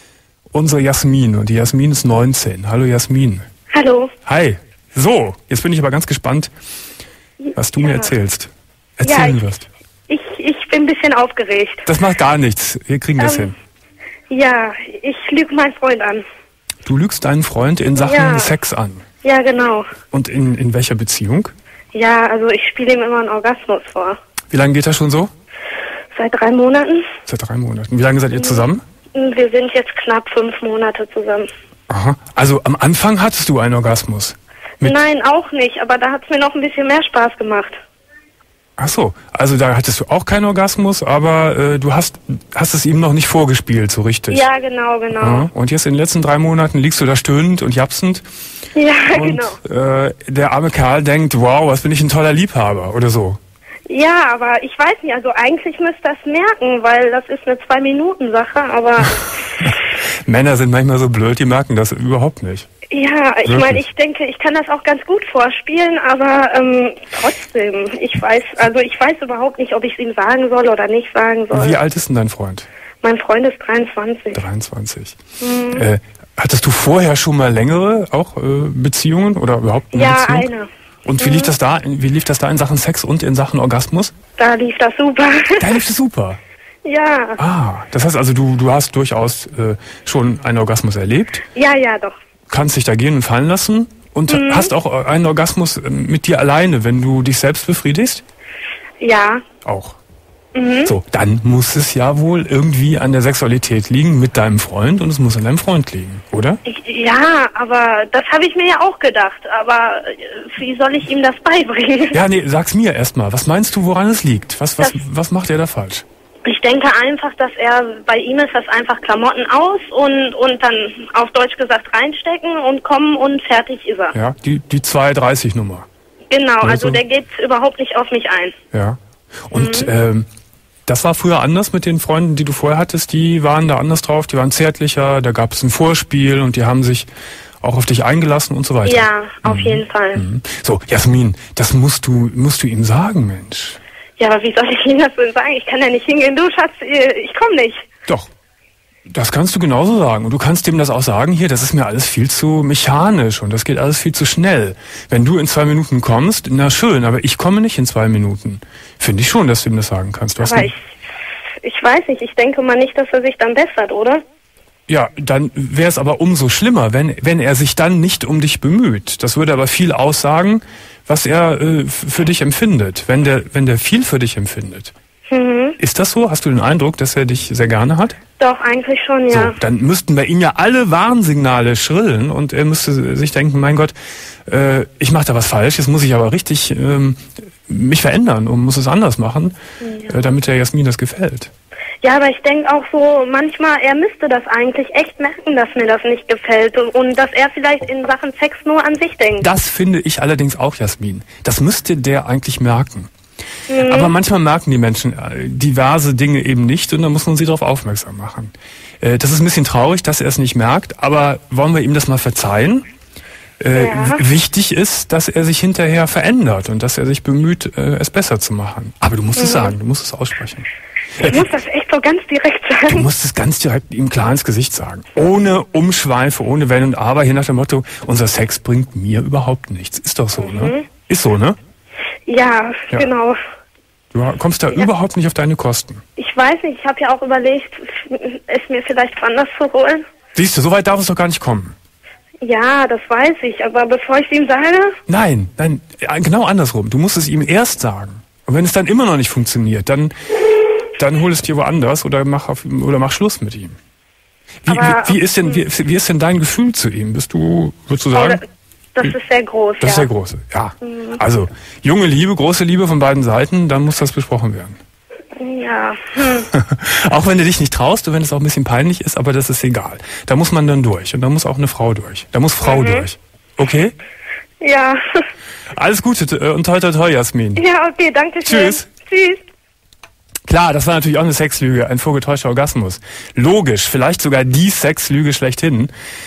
unsere Jasmin und die Jasmin ist 19. Hallo Jasmin. Hallo. Hi. So, jetzt bin ich aber ganz gespannt, was du mir Ja. erzählst. Ja, Erzählen ich- wirst. Ich, ich bin ein bisschen aufgeregt. Das macht gar nichts. Wir kriegen das Ähm, hin. Ja, ich lüge meinen Freund an. Du lügst deinen Freund in Sachen Ja. Sex an. Ja, genau. Und in, in welcher Beziehung? Ja, also ich spiele ihm immer einen Orgasmus vor. Wie lange geht das schon so? Seit drei Monaten. Seit drei Monaten. Wie lange seid ihr zusammen? Wir sind jetzt knapp fünf Monate zusammen. Aha. Also am Anfang hattest du einen Orgasmus. Mit- Nein, auch nicht, aber da hat es mir noch ein bisschen mehr Spaß gemacht. Ach so, also da hattest du auch keinen Orgasmus, aber äh, du hast, hast es ihm noch nicht vorgespielt, so richtig. Ja, genau, genau. Ja, Und jetzt in den letzten drei Monaten liegst du da stöhnend und japsend Ja, und genau. äh, der arme Kerl denkt, wow, was bin ich ein toller Liebhaber oder so. Ja, aber ich weiß nicht, also eigentlich müsste das merken, weil das ist eine Zwei-Minuten-Sache, aber Männer sind manchmal so blöd, die merken das überhaupt nicht. ja, ich meine, ich denke, ich kann das auch ganz gut vorspielen, aber ähm, trotzdem, ich weiß, also ich weiß überhaupt nicht, ob ich es ihm sagen soll oder nicht sagen soll. Wie alt ist denn dein Freund? Mein Freund ist 23. 23. Mhm. Äh, hattest du vorher schon mal längere auch äh, Beziehungen oder überhaupt eine Ja, Beziehung? eine. Und wie lief das da? Wie lief das da in Sachen Sex und in Sachen Orgasmus? Da lief das super. Da lief es super. ja, Ah, das heißt also, du, du hast durchaus äh, schon einen Orgasmus erlebt, ja, ja, doch. kannst dich da gehen und fallen lassen und Mhm. hast auch äh, einen Orgasmus äh, mit dir alleine, wenn du dich selbst befriedigst? Ja, Auch. Mhm. So, dann muss es ja wohl irgendwie an der Sexualität liegen mit deinem Freund und es muss an deinem Freund liegen, oder? ich, ja, aber das habe ich mir ja auch gedacht. Aber äh, wie soll ich ihm das beibringen? Ja, nee, sag's mir erstmal. Was meinst du, woran es liegt? Was, was, Das- was macht er da falsch? Ich denke einfach, dass er, bei ihm ist das einfach Klamotten aus und, und dann auf Deutsch gesagt reinstecken und kommen und fertig ist er. Ja, die, die 230 Nummer. Genau, also so. der geht überhaupt nicht auf mich ein. Ja. Und Mhm. ähm, das war früher anders mit den Freunden, die du vorher hattest. Die waren da anders drauf, die waren zärtlicher, da gab es ein Vorspiel und die haben sich auch auf dich eingelassen und so weiter. Ja, auf jeden Fall. Mhm. So, Jasmin, das musst du, musst du ihm sagen, Mensch. Ja, aber wie soll ich ihm das denn sagen? Ich kann ja nicht hingehen, du Schatz, ich komme nicht. Doch. Das kannst du genauso sagen. Und du kannst dem das auch sagen, hier, das ist mir alles viel zu mechanisch und das geht alles viel zu schnell. Wenn du in zwei Minuten kommst, na schön, aber ich komme nicht in zwei Minuten. Finde ich schon, dass du ihm das sagen kannst. Du Aber ich, ich weiß nicht, ich denke mal nicht, dass er sich dann bessert, oder? Ja, dann wäre es aber umso schlimmer, wenn, wenn er sich dann nicht um dich bemüht. Das würde aber viel aussagen, was er äh, für dich empfindet, wenn der, wenn der viel für dich empfindet. Mhm. Ist das so? Hast du den Eindruck, dass er dich sehr gerne hat? Doch, eigentlich schon, ja. So, dann müssten bei ihm ja alle Warnsignale schrillen und er müsste sich denken, mein Gott, äh, ich mache da was falsch, jetzt muss ich aber richtig ähm, mich verändern und muss es anders machen, äh, damit der Jasmin das gefällt. Ja, aber ich denke auch so, manchmal, er müsste das eigentlich echt merken, dass mir das nicht gefällt und dass er vielleicht in Sachen Sex nur an sich denkt. Das finde ich allerdings auch, Jasmin. Das müsste der eigentlich merken. Mhm. Aber manchmal merken die Menschen äh, diverse Dinge eben nicht und dann muss man sie darauf aufmerksam machen. Äh, das ist ein bisschen traurig, dass er es nicht merkt, aber wollen wir ihm das mal verzeihen? Äh, Ja. Wichtig ist, dass er sich hinterher verändert und dass er sich bemüht, äh, es besser zu machen. Aber du musst Mhm. es sagen, du musst es aussprechen. Ich muss das echt so ganz direkt Du sagen. musst es ganz direkt ihm klar ins Gesicht sagen. Ohne Umschweife, ohne Wenn und Aber, hier nach dem Motto, unser Sex bringt mir überhaupt nichts. Ist doch so, ne? Ist so, ne? Ja, Ja. genau. Du kommst da überhaupt nicht auf deine Kosten. Ich weiß nicht, ich habe ja auch überlegt, es mir vielleicht woanders zu holen. Siehst du, so weit darf es doch gar nicht kommen. Ja, das weiß ich, aber bevor ich ihm sage, Nein, nein, äh, genau andersrum. Du musst es ihm erst sagen. Und wenn es dann immer noch nicht funktioniert, dann, dann hol es dir woanders oder mach, auf, oder mach Schluss mit ihm. Wie, Aber- wie, wie, ist denn, wie, wie ist denn dein Gefühl zu ihm? Bist du, würdest du oh, sagen? Das ist sehr groß. Das ist ja. der große, ja. Also, junge Liebe, große Liebe von beiden Seiten, dann muss das besprochen werden. Ja, hm. Auch wenn du dich nicht traust und wenn es auch ein bisschen peinlich ist, aber das ist egal. Da muss man dann durch und da muss auch eine Frau durch. Da muss Frau durch. Okay? ja. Alles Gute äh, und toi toi toi, Jasmin. Ja, okay, danke schön. Tschüss. Tschüss. Klar, das war natürlich auch eine Sexlüge, ein vorgetäuschter Orgasmus. Logisch, vielleicht sogar die Sexlüge schlechthin,